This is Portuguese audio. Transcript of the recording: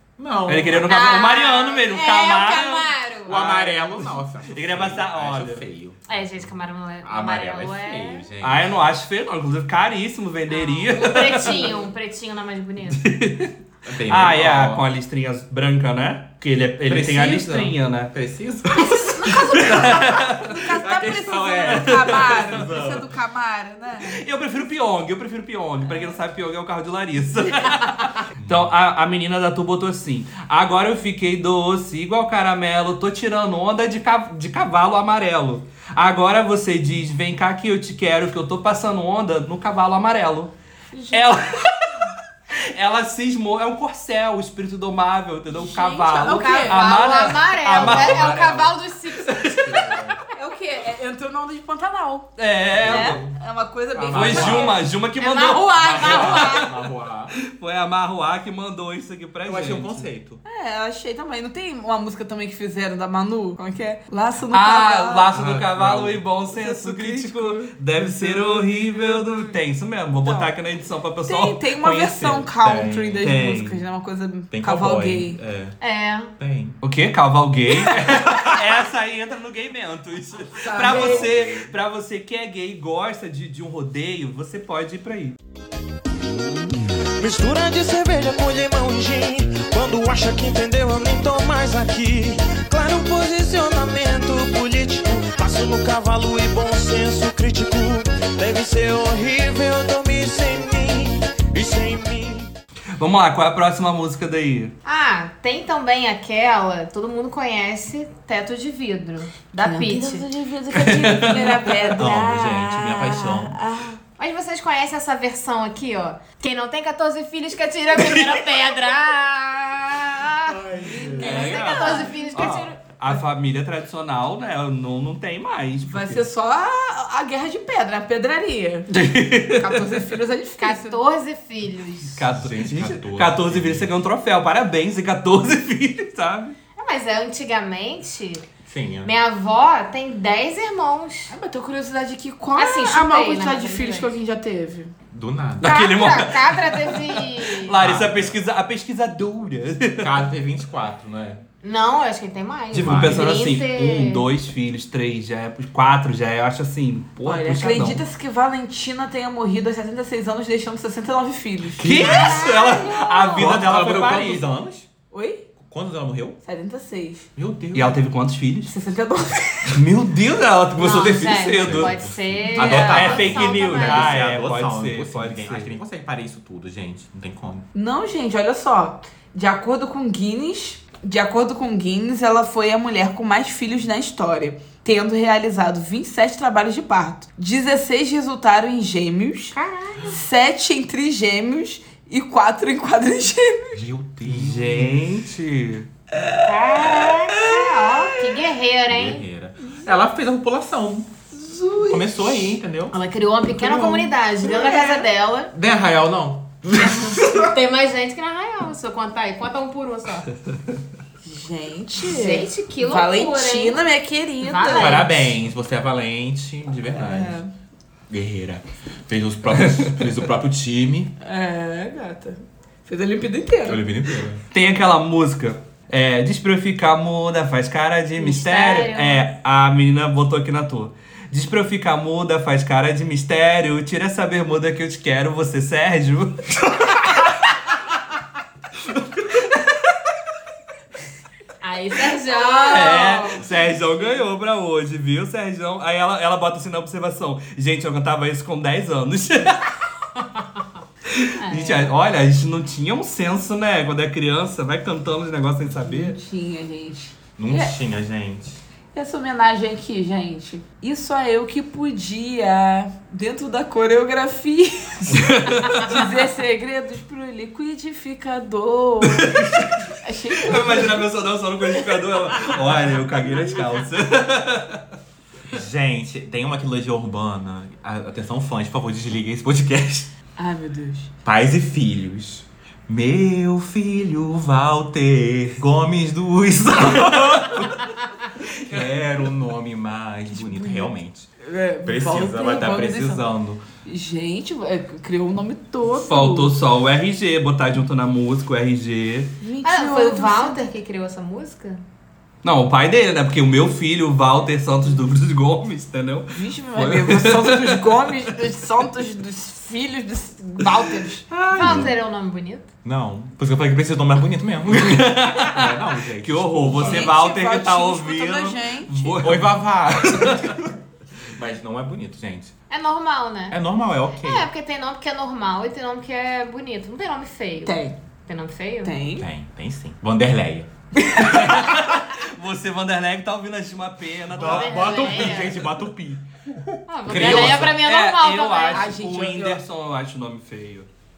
Não. Ele queria no Ah, Camaro. O Mariano mesmo, o é, Camaro. É, o O Camaro. amarelo, não. eu acho Ele queria feio, passar- acho olha. feio. É, gente, Camaro não é. Amarelo Amarelo é feio, gente. Ah, eu não acho feio, não. Inclusive, caríssimo, venderia. Um pretinho, um pretinho não é mais bonito. É bem Ah, é, legal. a- com a listrinha branca, né? Porque ele, é- ele tem Precisa? a listrinha, É né? Precisa? No caso, A tá questão precisando é- do Camaro. Precisa do Camaro, né? Eu prefiro Pyong, eu prefiro Pyong. Pra quem não sabe, Pyong é o carro de Larissa. então, a, a menina da Tu botou assim. Agora eu fiquei doce, igual caramelo, tô tirando onda de, ca- de cavalo amarelo. Agora você diz, vem cá que eu te quero, que eu tô passando onda no cavalo amarelo. Ela... Ela cismou, é um corcel, o espírito domável, entendeu? Um Gente, cavalo. é o quê? Cavalo amare- ama- amarelo. é, é o amarelo. cavalo dos Six. É o quê? É, entrou na onda de Pantanal. É, É, é uma coisa bem... foi Amarelo. Gilma, Gilma que É mandou. marruá, marruá. Marroá. Foi a Marruá que mandou isso aqui pra Eu gente. achei um conceito. É, eu achei também. Não tem uma música também que fizeram da Manu? Como é que é? Laço no Ah, cavalo. laço Ah, do cavalo não. e bom senso crítico deve ser horrível. Do... Tem isso mesmo, vou botar Não. aqui na edição pra pessoal. Tem, tem uma conhecer. versão country Tem, das tem. músicas, né? Uma coisa Tem cavalo cowboy. gay. É. É. Tem. O quê? Caval gay? Essa aí entra no gay mentos. Tá Pra você, pra você que é gay e gosta de, de um rodeio, você pode ir pra aí. Mistura de cerveja com limão e gin. Quando acha que entendeu, eu nem tô mais aqui. Claro posicionamento político. Passo no cavalo e bom senso crítico. Deve ser horrível dormir sem mim e sem mim. Vamos lá, qual é a próxima música daí? Ah, tem também aquela, todo mundo conhece, Teto de Vidro, da Pete. Primeira pedra. Amo, gente, minha paixão. Mas vocês conhecem essa versão aqui, ó. Quem não tem 14 filhos que atira a primeira pedra. É Quem não tem 14 filhos que É Ó, atira... a família tradicional, né? Não, não tem mais. Vai porque- ser só a, a guerra de pedra, a pedraria. 14 filhos é difícil. 14 filhos. 14, Gente, 14 14 filhos, você ganhou um troféu. Parabéns, e 14 filhos, sabe? Ah, Mas é, antigamente, Sim. é. minha avó tem 10 irmãos. Ah, mas tenho curiosidade aqui, qual Assim, é a chutei, maior né, quantidade de mas filhos tudo que alguém já teve? Do nada. Naquele Catra, momento. Catra teve... Larissa, a, pesquisa, a pesquisadora. Cara, tem 24, não é? Não, eu acho que tem mais. Tipo, Vai. pensando assim, Trinta e- um, dois filhos, três, já é, quatro já é, eu acho assim, porra, Olha, puxadão. acredita-se que Valentina tenha morrido aos 76 anos, deixando 69 filhos. Que isso? Ela, a vida Quantos- dela ela foi morreu Paris. quantos anos? Oi? Quantos ela morreu? 76. Meu Deus. E ela teve quantos filhos? 69. Meu Deus, ela começou Não, a ter filho gente, cedo. Pode ser. Adotar. É fake adoção news, também. Ah, né? Isso é, adoção, pode ser, impossível. pode Ninguém- ser. Acho que nem consegue parar isso tudo, gente. Não tem como. Não, gente, olha só. De acordo com Guinness, de acordo com Guinness, ela foi a mulher com mais filhos na história, tendo realizado 27 trabalhos de parto. 16 resultaram em gêmeos, Caralho. 7 em trigêmeos e 4 em quadrigêmeos. Meu Deus. Gente. Caraca, ó, que guerreira, hein? Guerreira. Ela fez a população. Começou aí, entendeu? Ela criou uma pequena um comunidade dentro da casa dela. Não é Arraial, não? Tem mais gente que na Arraial, se eu contar aí. Conta um por um só. Gente, Gente, que loucura, Valentina, minha querida. Valente. Parabéns, você é valente, de verdade. Guerreira. Fez, os próprios, fez o próprio time. É, gata. Fez a Olimpíada A inteira. Olimpíada inteira. Tem aquela música. É, diz pra eu ficar muda, faz cara de mistério. Mistério. É, a menina botou aqui na tua. Diz pra eu ficar muda, faz cara de mistério. Tira essa bermuda que eu te quero, você, Sérgio. Aí, tá Sérgio. É, Sérgio ganhou pra hoje, viu, Sérgio? Aí ela, ela bota assim na observação. Gente, eu cantava isso com 10 anos. Gente, olha, a gente não tinha um senso, né? Quando é criança, vai cantando os negócios sem saber. Tinha, gente. Não tinha, gente. essa homenagem aqui, gente. E só eu que podia, dentro da coreografia, dizer segredos pro liquidificador. Achei que Eu imagino a pessoa dançando no codificador. Ela, Olha, eu caguei nas calças. Gente, tem uma trilogia urbana. A- Atenção, fãs, por favor, desliguem esse podcast. Ai, meu Deus. Pais e filhos. Meu filho Walter Gomes dos Santos. Quero um nome mais bonito, realmente. É, Precisa, Walter vai estar Gomes e Santos. precisando. Gente, é, criou o nome todo. Faltou só o RG, botar junto na música o RG. Gente, Ah, foi o eu- Walter que criou essa música? Não, o pai dele, né? Porque o meu filho, o Walter Santos Dubros Gomes, entendeu? Vixe, meu amigo, Santos dos Gomes, dos Santos dos filhos dos Walters. Walter é um nome bonito? Não, por isso que eu falei que precisa de um nome mais bonito mesmo. É, não, gente. Que horror, você, é um Gente, Walter, que tá Valtinho escuta ouvindo. da gente. vo- Oi, Vavá. Mas não é bonito, gente. É normal, né? É normal, é ok. É, porque tem nome que é normal e tem nome que é bonito. Não tem nome feio. Tem, Tem nome feio? tem. Tem, tem sim. Vanderleia. Você, Vanderlei, que tá ouvindo a uma pena. Tá... Vanderleia. bota o pi, gente, bota o pi. Ah, Criança. Vanderleia pra mim é normal eu também. acho. Ah, gente, o eu- Whindersson, eu acho o nome feio.